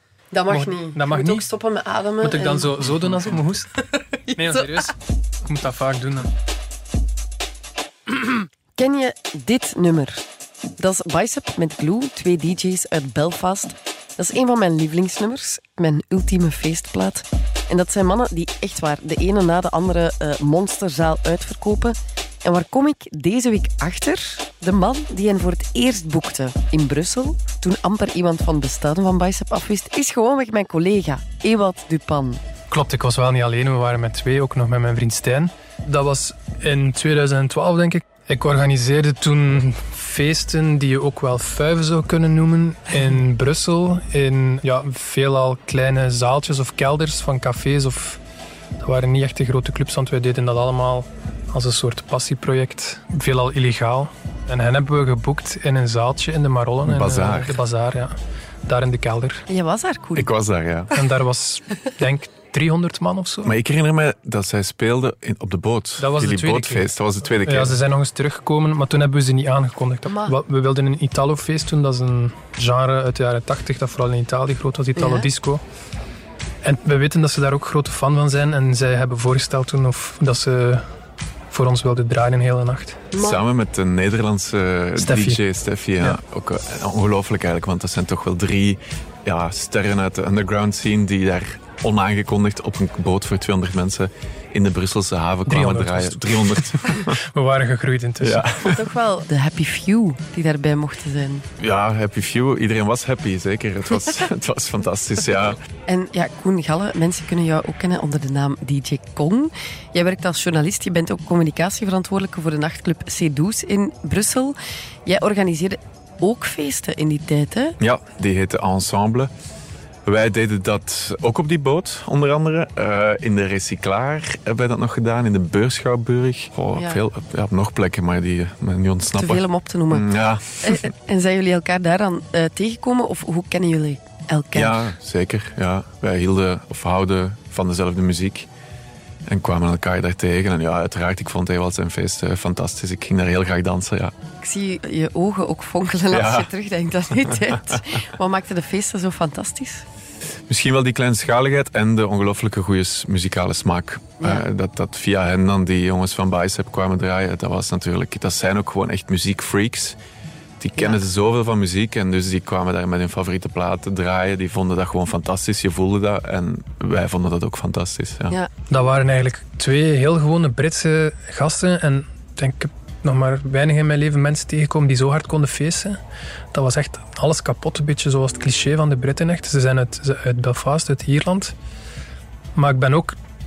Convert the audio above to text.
Dat mag Mag- niet. dat mag moet niet? ook stoppen met ademen. Moet ik dan en- zo, zo doen als ik me hoest? Nee, serieus. Ik moet dat vaak doen. Dan. Ken je dit nummer? Dat is Bicep met Glue, twee DJ's uit Belfast. Dat is een van mijn lievelingsnummers, mijn ultieme feestplaat. En dat zijn mannen die echt waar de ene na de andere eh, monsterzaal uitverkopen. En waar kom ik deze week achter? De man die hen voor het eerst boekte in Brussel, toen amper iemand van bestaan van Bicep afwist, is gewoonweg mijn collega, Ewout Dupan. Klopt, ik was wel niet alleen. We waren met twee, ook nog met mijn vriend Stijn. Dat was in 2012, denk ik. Ik organiseerde toen feesten die je ook wel fuiven zou kunnen noemen in Brussel. In ja, veelal kleine zaaltjes of kelders van cafés. Of, dat waren niet echt de grote clubs, want wij deden dat allemaal als een soort passieproject. Veelal illegaal. En hen hebben we geboekt in een zaaltje in de Marollen. Een in, eh, bazaar. de bazaar, ja. Daar in de kelder. Je was daar, Koen. Ik was daar, ja. En daar was, denk 300 man of zo. Maar ik herinner me dat zij speelden in, op de boot. Dat was de Jullie tweede bootfeest, dat was de tweede keer. Ja, ze zijn nog eens teruggekomen, maar toen hebben we ze niet aangekondigd. Maar- We- wilden een Italo-feest doen, dat is een genre uit de jaren 80, dat vooral in Italië groot was, Italo Ja. Disco. En we weten dat ze daar ook grote fan van zijn en zij hebben voorgesteld toen of dat ze voor ons wilden draaien een hele nacht. Samen met de Nederlandse Steffi. DJ Steffi. Ja. Ja. Ook eh, ongelooflijk eigenlijk, want dat zijn toch wel drie ja, sterren uit de underground scene die daar onaangekondigd op een boot voor 200 mensen in de Brusselse haven kwamen 300 draaien. was het. 300. We waren gegroeid intussen. ja. Toch wel de happy few die daarbij mochten zijn. ja, happy few. Iedereen was happy, zeker. Het was, het was fantastisch, ja. En ja, Koen Galle, mensen kunnen jou ook kennen onder de naam DJ Kong. Jij werkt als journalist, je bent ook communicatieverantwoordelijke voor de nachtclub C12 in Brussel. Jij organiseerde ook feesten in die tijd, hè? Ja, die heette Ensemble. Wij deden dat ook op die boot, onder andere. Eh, in de Recyclaar hebben wij dat nog gedaan, in de Beurschouwburg. Oh, Ja. veel, ja, op nog plekken, maar die eh, me niet Te ontsnappen. veel om op te noemen. Mm, Ja, En, en zijn jullie elkaar daar dan eh, tegengekomen of hoe kennen jullie elkaar? ja, zeker. Ja. Wij hielden of houden van dezelfde muziek. En kwamen elkaar daar tegen. En ja, uiteraard, ik vond Ewald zijn feest eh, fantastisch. Ik ging daar heel graag dansen, ja. Ik zie je ogen ook fonkelen als Ja. je terugdenkt aan die tijd. Wat maakte de feesten zo fantastisch? Misschien wel die kleinschaligheid en de ongelooflijke goede muzikale smaak. Ja. Eh, dat, dat via hen dan die jongens van Bicep kwamen draaien, dat was natuurlijk... Dat zijn ook gewoon echt muziekfreaks. Die kennen Ja. zoveel van muziek en dus die kwamen daar met hun favoriete platen draaien. Die vonden dat gewoon fantastisch, je voelde dat. En wij vonden dat ook fantastisch, ja. Ja. Dat waren eigenlijk twee heel gewone Britse gasten. En ik denk, nog maar weinig in mijn leven mensen tegengekomen die zo hard konden feesten. Dat was echt alles kapot, een beetje zoals het cliché van de Britten echt. Ze zijn uit, uit Belfast, uit Ierland. Maar ik ben ook,